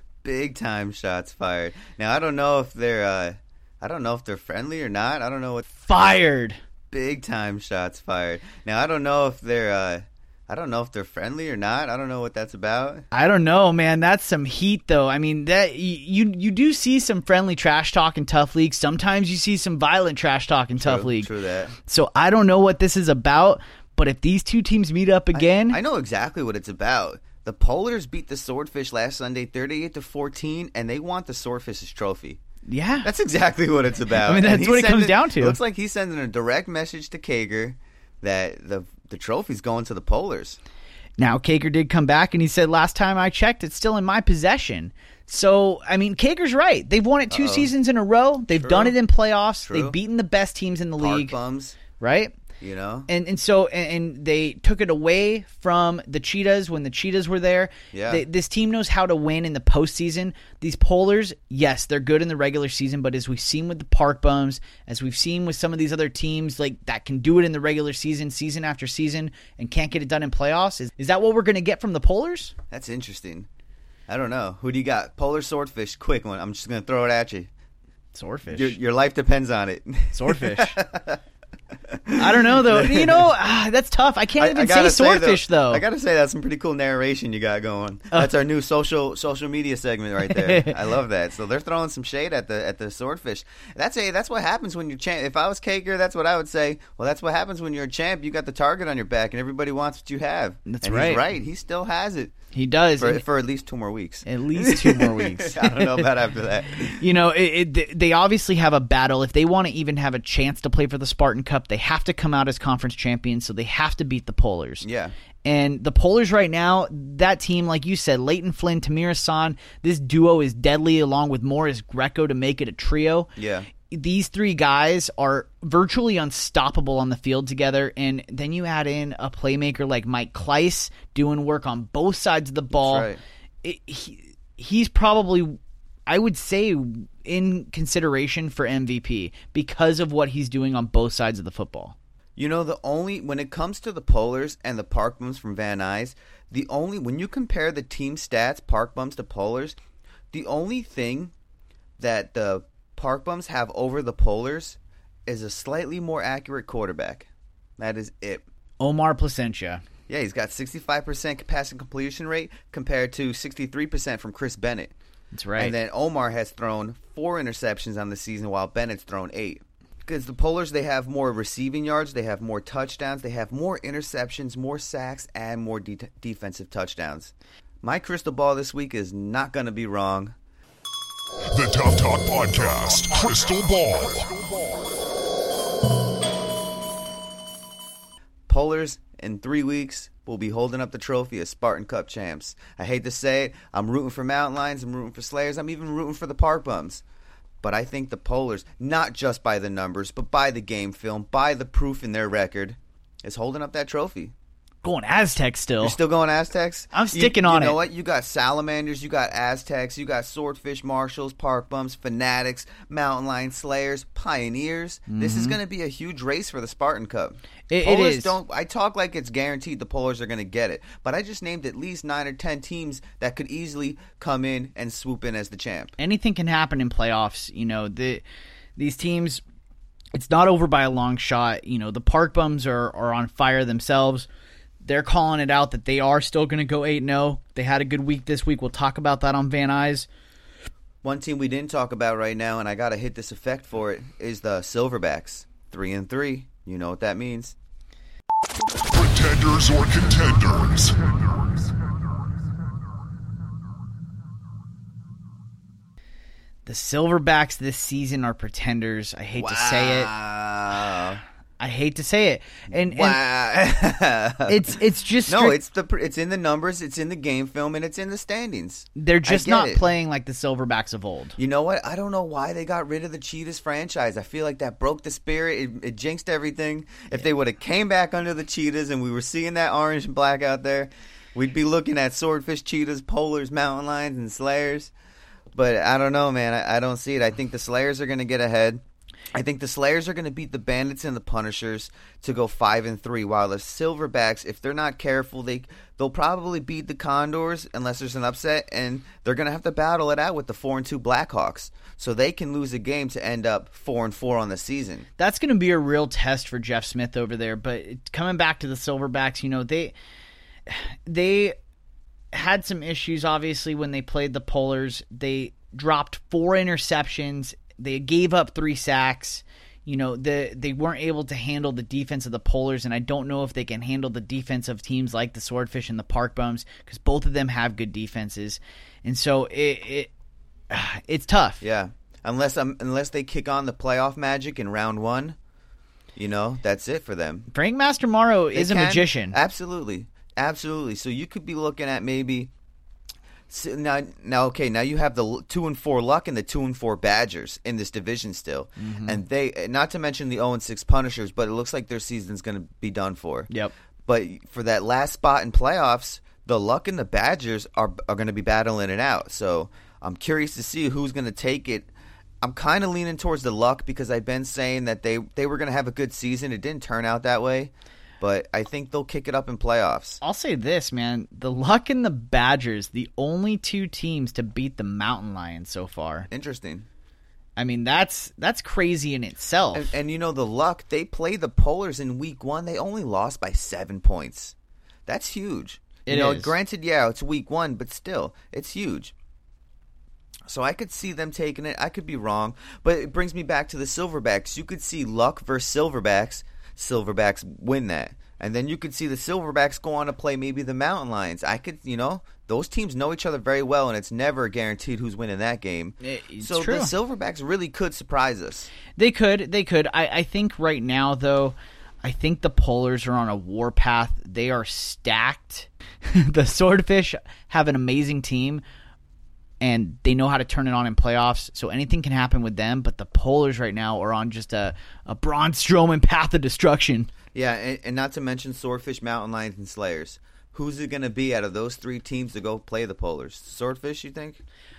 Big time shots fired. Now, I don't know if they're. Uh, I don't know if they're friendly or not. I don't know what Fired. big time shots fired. Now I don't know if they're uh I don't know if they're friendly or not. I don't know what that's about. I don't know, man. That's some heat, though. I mean, that y- you you do see some friendly trash talk in tough league. Sometimes you see some violent trash talk in tough True- league. True that. So I don't know what this is about. But if these two teams meet up again, I know exactly what it's about. The Polars beat the Swordfish last Sunday 38 to 14 and they want the Swordfish's trophy. yeah, That's exactly what it's about. I mean, And that's he's what it comes sending- down to. Looks like he's sending a direct message to Kager that the the trophy's going to the Polars. Now, Caker did come back and he said, Last time I checked, it's still in my possession. So, I mean, Caker's right. They've won it 2 seasons in a row. They've done it in playoffs. True. They've beaten the best teams in the Hard league, bums, right? you know. And and so and, and they took it away from the Cheetahs when the Cheetahs were there. Yeah. They, this team knows how to win in the postseason. These Polars, yes, they're good in the regular season, but as we've seen with the Park Bums, as we've seen with some of these other teams like that can do it in the regular season, season after season, and can't get it done in playoffs, is, is that what we're going to get from the Polars? That's interesting. I don't know. Who do you got? Polar Swordfish, quick one. I'm just going to throw it at you. Swordfish. Your, your life depends on it. swordfish. I don't know though. You know, ah, that's tough. I can't even say gotta swordfish though. Uh. I gotta say that's some pretty cool narration you got going. that's our new social social media segment right there. I love that. So they're throwing some shade at the at the swordfish. That's a that's what happens when you're champ. If I was Kaker, that's what I would say. Well, that's what happens when you're a champ. You got the target on your back, and everybody wants what you have. That's And right. He's right. He still has it he does. for, and- for at least two more weeks. At least two more weeks. I don't know about after that. you know, it, it, they obviously have a battle. If they want to even have a chance to play for the Spartan Cup, they have to come out as conference champions, so they have to beat the Polars. Yeah. And the Polars right now, that team, like you said, Leighton Flynn, Tamir Hassan, this duo is deadly, along with Morris Greco to make it a trio. Yeah. These three guys are virtually unstoppable on the field together. And then you add in a playmaker like Mike Kleiss doing work on both sides of the ball right. it, he he's probably I would say in consideration for MVP because of what he's doing on both sides of the football. You know, the only when it comes to the Polars and the Park Bums from Van Nuys, the only when you compare the team stats, Park Bums to Polars, the only thing that the Park Bums have over the Polars is a slightly more accurate quarterback. That is it. Omar Placentia. Yeah, he's got 65% passing completion rate compared to 63% from Chris Bennett. That's right. And then Omar has thrown four interceptions on the season, while Bennett's thrown eight. Because the Polars, they have more receiving yards, they have more touchdowns, they have more interceptions, more sacks, and more de- defensive touchdowns. My crystal ball this week is not going to be wrong. The Tough Talk Podcast, Crystal Ball. Polars in three weeks will be holding up the trophy as Spartan Cup champs. I hate to say it, I'm rooting for Mountain Lions, I'm rooting for Slayers, I'm even rooting for the Park Bums. But I think the Polars, not just by the numbers, but by the game film, by the proof in their record, is holding up that trophy. going Aztec still. You're still going Aztecs? I'm You- sticking on You know it. what? You got salamanders, you got Aztecs, you got swordfish marshals, park bums, fanatics, mountain lion slayers, pioneers. This is going to be a huge race for the Spartan Cup. Mm-hmm. It- it Polars is. don't. I talk like it's guaranteed the Polars are going to get it, but I just named at least nine or ten teams that could easily come in and swoop in as the champ. Anything can happen in playoffs. You know the these teams. It's not over by a long shot. You know the Park Bums are are on fire themselves. They're calling it out that they are still going to go eight 0 They had a good week this week. We'll talk about that on Van Nuys. One team we didn't talk about right now, and I got to hit this effect for it, is the Silverbacks. Three and three. You know what that means. Pretenders or contenders. The Silverbacks this season are pretenders. I hate to say it. Wow. I hate to say it. And, and Wow. it's it's just no, strict- it's the pr- it's in the numbers, it's in the game film, and it's in the standings. they're just get not it. playing like the Silverbacks of old. You know what? I don't know why they got rid of the Cheetahs franchise. I feel like that broke the spirit. It, it jinxed everything. If they would have came back under the Cheetahs and we were seeing that orange and black out there, we'd be looking at swordfish, cheetahs, polars, mountain lions, and slayers. But I don't know, man. I, I don't see it. I think the Slayers are going to get ahead. I think the Slayers are going to beat the Bandits and the Punishers to go five and three. While the Silverbacks, if they're not careful, they they'll probably beat the Condors unless there's an upset, and they're going to have to battle it out with the four and two Blackhawks. So they can lose a game to end up four and four on the season. That's going to be a real test for Jeff Smith over there. But it- coming back to the Silverbacks, you know they they had some issues obviously when they played the Polars. They dropped four interceptions. They gave up three sacks. You know, the they weren't able to handle the defense of the Polars, and I don't know if they can handle the defense of teams like the Swordfish and the Park Bums because both of them have good defenses, and so it, it it's tough. Yeah, unless um, unless they kick on the playoff magic in round one, you know that's it for them. Frank Mastermaro is a can. magician. Absolutely, absolutely. So you could be looking at maybe s- now. Now, okay, now you have the l- two and four luck and the two and four Badgers in this division still, Mm-hmm. and they not to mention the zero and six Punishers. But it looks like their season's going to be done for. Yep. But for that last spot in playoffs, the Luck and the Badgers are are going to be battling it out. So I'm curious to see who's going to take it. I'm kind of leaning towards the Luck because I've been saying that they they were going to have a good season. It didn't turn out that way, but I think they'll kick it up in playoffs. I'll say this, man. The Luck and the Badgers, the only two teams to beat the Mountain Lions so far. Interesting. I mean, that's that's crazy in itself. And, and you know the Luck they played the Polars in week 1. They only lost by 7 points. That's huge. It you know, is. granted yeah, it's week 1, but still, it's huge. So I could see them taking it. I could be wrong, but it brings me back to the Silverbacks. You could see Luck versus Silverbacks. Silverbacks win that, and then you could see the Silverbacks go on to play maybe the Mountain Lions. I could, you know, those teams know each other very well, and it's never guaranteed who's winning that game. It- it's so true. the Silverbacks really could surprise us. They could, they could. I, I think right now though, I think the Polars are on a war path. They are stacked. the Swordfish have an amazing team and they know how to turn it on in playoffs, so anything can happen with them, but the Polars right now are on just a, a Braun Strowman path of destruction. Yeah, and, and not to mention Swordfish, Mountain Lions, and Slayers. Who's it going to be out of those three teams to go play the Polars? Swordfish, you think?